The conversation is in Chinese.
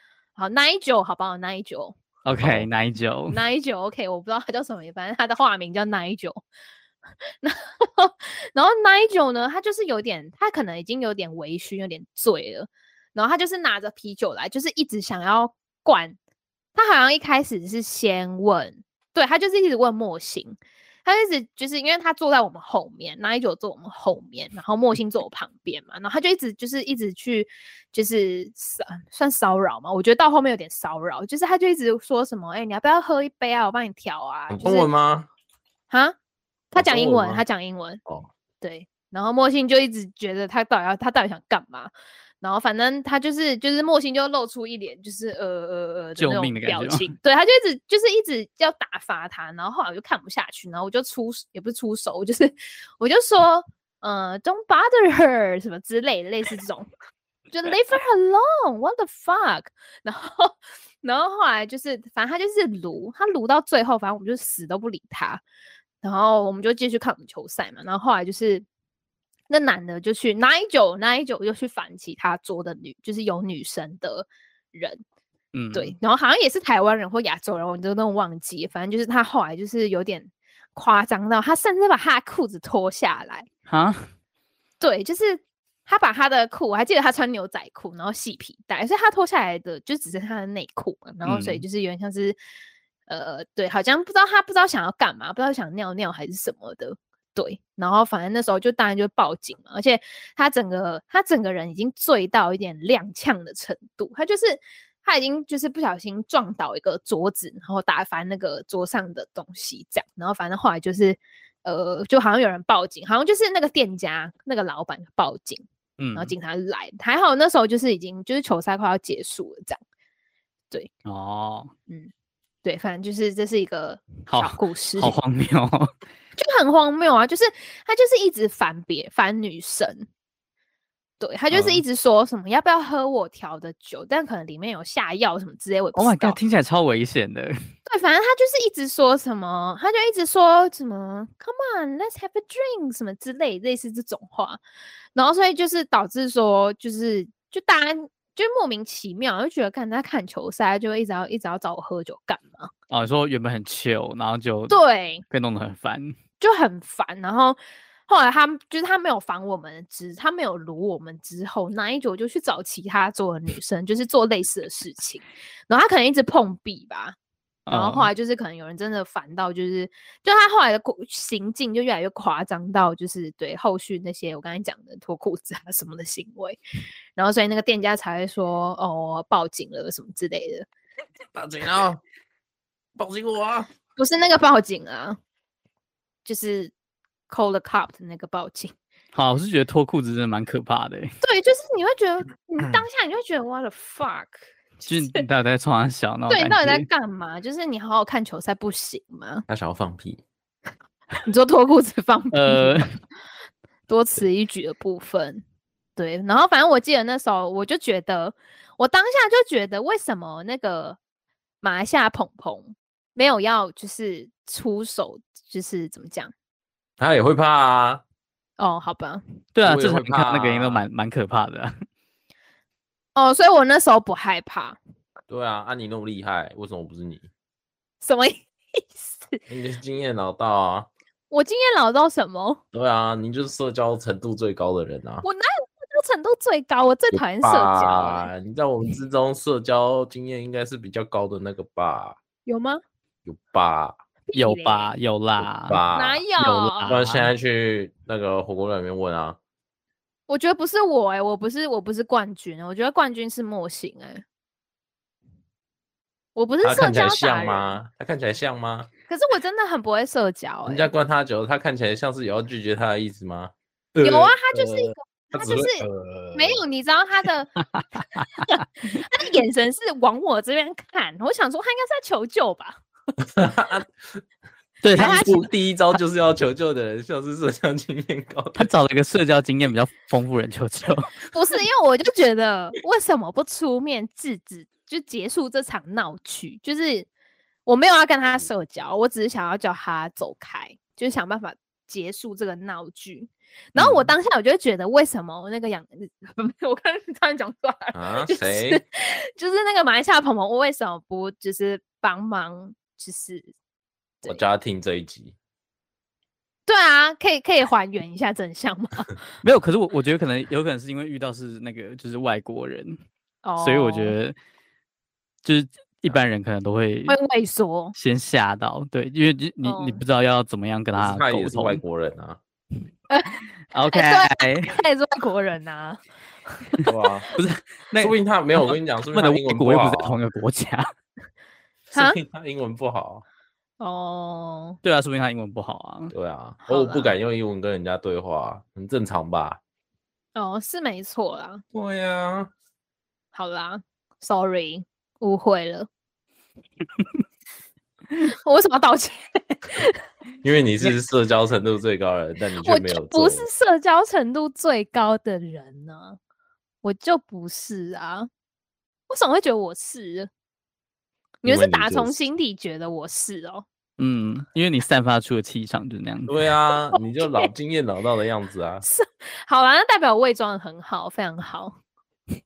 好，Nigel 好不好？Nigel 哦 OK，奶酒， Nigel OK，我不知道他叫什么，反正他的化名叫 Nigel。然后然后 Nigel 呢，他就是有点，他可能已经有点微醺，有点醉了，然后他就是拿着啤酒来，就是一直想要灌。他好像一开始是先问，对他就是一直问莫欣，他一直就是因为他坐在我们后面，那一九坐我们后面，然后莫欣坐我旁边嘛，然后他就一直就是一直去就是骚算骚扰嘛，我觉得到后面有点骚扰，就是他就一直说什么，哎、你要不要喝一杯啊？我帮你调啊，讲就中文是 吗？啊，他哦讲讲中英文文，吗他讲英文，哦，对，然后莫欣就一直觉得他到底要他到底想干嘛，然后反正他就是就是莫欣就露出一脸就是呃呃呃的救那种命的感表觉吗情，对，他就一直就是一直要打发他，然后后来我就看不下去，然后我就出也不是出手，我就是我就说呃 don't bother her 什么之类的，类似这种，就 leave her alone，what the fuck，然 后。然后后来就是，反正他就是撸，他撸到最后，反正我们就死都不理他。然后我们就继续看我们球赛嘛。然后后来就是那男的就去 Nigel Nigel 又去反击他桌的女，就是有女生的人。嗯，对，，然后好像也是台湾人或亚洲人，我都弄忘记了，反正就是他后来就是有点夸张到，他甚至把他的裤子脱下来，哈，对，就是他把他的裤，我还记得他穿牛仔裤，然后系皮带，所以他脱下来的就只剩他的内裤嘛，然后所以嗯就是有点像是，呃，对，好像不知道他不知道想要干嘛，不知道想尿尿还是什么的。对，然后反正那时候就当然就报警嘛，而且他整个他整个人已经醉到一点踉跄的程度，他就是他已经就是不小心撞倒一个桌子，然后打翻那个桌上的东西这样，然后反正后来就是呃，就好像有人报警，好像就是那个店家那个老板报警，嗯，然后警察就来，还好那时候就是已经就是球赛快要结束了这样，哦，对，反正就是这是一个好小故事，好荒谬哦，就很荒谬啊！就是他就是一直烦别烦女生，对他嗯就是一直说什么、要不要喝我调的酒，但可能里面有下药什么之类，我也不 Oh my 知道。 god，听起来超危险的。对，反正他就是一直说什么，他就一直说什么 “Come on, let's have a drink” 什么之类，类似这种话。然后所以就是导致说，就是就大家就莫名其妙就觉得，看他看球赛就一直要一直要找我喝酒干嘛？哦，你说原本很 chill，然后就对，被弄得很烦。就很烦。然后后来他们就是他没有防我们之，他没有撸我们之后，那一组就去找其他桌的女生，就是做类似的事情。然后他可能一直碰壁吧，然后后嗯来就是可能有人真的烦到，就是就他后来的过行径就越来越夸张到，就是对后续那些我刚才讲的脱裤子啊什么的行为，然后所以那个店家才会说哦报警了什么之类的，报警啊！报警我啊！不是那个报警啊，就是 call the cop 的那个报警。 好，我是觉得脱裤子真的蛮可怕的欸，对，就是你会觉得你当下你会觉得 what the fuck，就是你到底在床上小那种对，你到底感在觉干嘛？就是你好好看球赛不行吗？ 他想要放屁，你说脱裤子放屁呃， 多此一举的部分。对，然后反正我记得那时候我就觉得，我当下就觉得为什么那个马来西亚鹏鹏没有要就是出手，就是怎么讲？他也会怕啊。哦，好吧，对啊，我也至少会你看到那个音都怕蛮蛮可怕的啊。哦，所以我那时候不害怕，对啊，啊你那么厉害，为什么不是你？什么意思？你就是经验老道啊。我经验老到什么？对啊，你就是社交程度最高的人啊。我哪有社交程度最高？我最讨厌社交欸了、吧你在我们之中社交经验应该是比较高的那个吧？有吗？有吧？屁有嘞？吧？有有啦，吧？啊哪有？啦不然现在去那个火锅店里面问啊，我觉得不是我哎、我不是我不是冠军，欸我觉得冠军是莫行哎、我不是他社看起交来达像人，吗？他看起来像吗？可是我真的很不会社交哎、人家灌他酒，他看起来像是有要拒绝他的意思吗？有啊，呃他就是一呃个，他他只就会是呃没有，你知道 他的他的眼神是往我这边看，我想说他应该是在求救吧。对然后他他他是是第一招就是要求救的人，像是社交经验高的 他找了一个社交经验比较丰富的人求救。 不是，因为我就觉得为什么不出面制止，就结束这场闹剧？就是我没有要跟嗯他社交，我只是想要叫他走开，就是想办法结束这个闹剧。然后我嗯当下我就会觉得，为什么那个杨， 我刚刚突然讲出来嗯了，啊？就是谁？ 就是那个马来西亚鹏鹏，我为什么不就是帮忙？就是我叫他听这一集。对啊，可以可以还原一下真相吗？没有，可是我我觉得可能有可能是因为遇到是那个就是外国人，哦， 所以我觉得就是一嗯般人可能都会会畏缩。先吓到，对，因为你你你哦不知道要怎么样跟可他嗯是他沟也是通。外国人 啊， OK，他也是外国人啊呐、对吧？啊 不是那说不定他没有，我跟你讲，他说不们定的他英文外不国又不好是在同一个国家，啊，哈 说不定他英文不好。哦，对啊，说明他英文不好啊。对啊，好我不啦敢用英文跟人家对话，啊很正常吧？哦，是没错啦。对啊呀，好啦，sorry，误会了。 我为什么要道歉？因为你是社交程度最高的人，但你我却没就有做不是社交程度最高的人呢、我就不是啊。为什么会觉得我是？你因们是为你打就从是心底觉得我是哦？ 嗯，因为你散发出的气场就是那样子。对啊，你就老经验老道的样子啊，好啦，那代表我伪装的很好，非常好。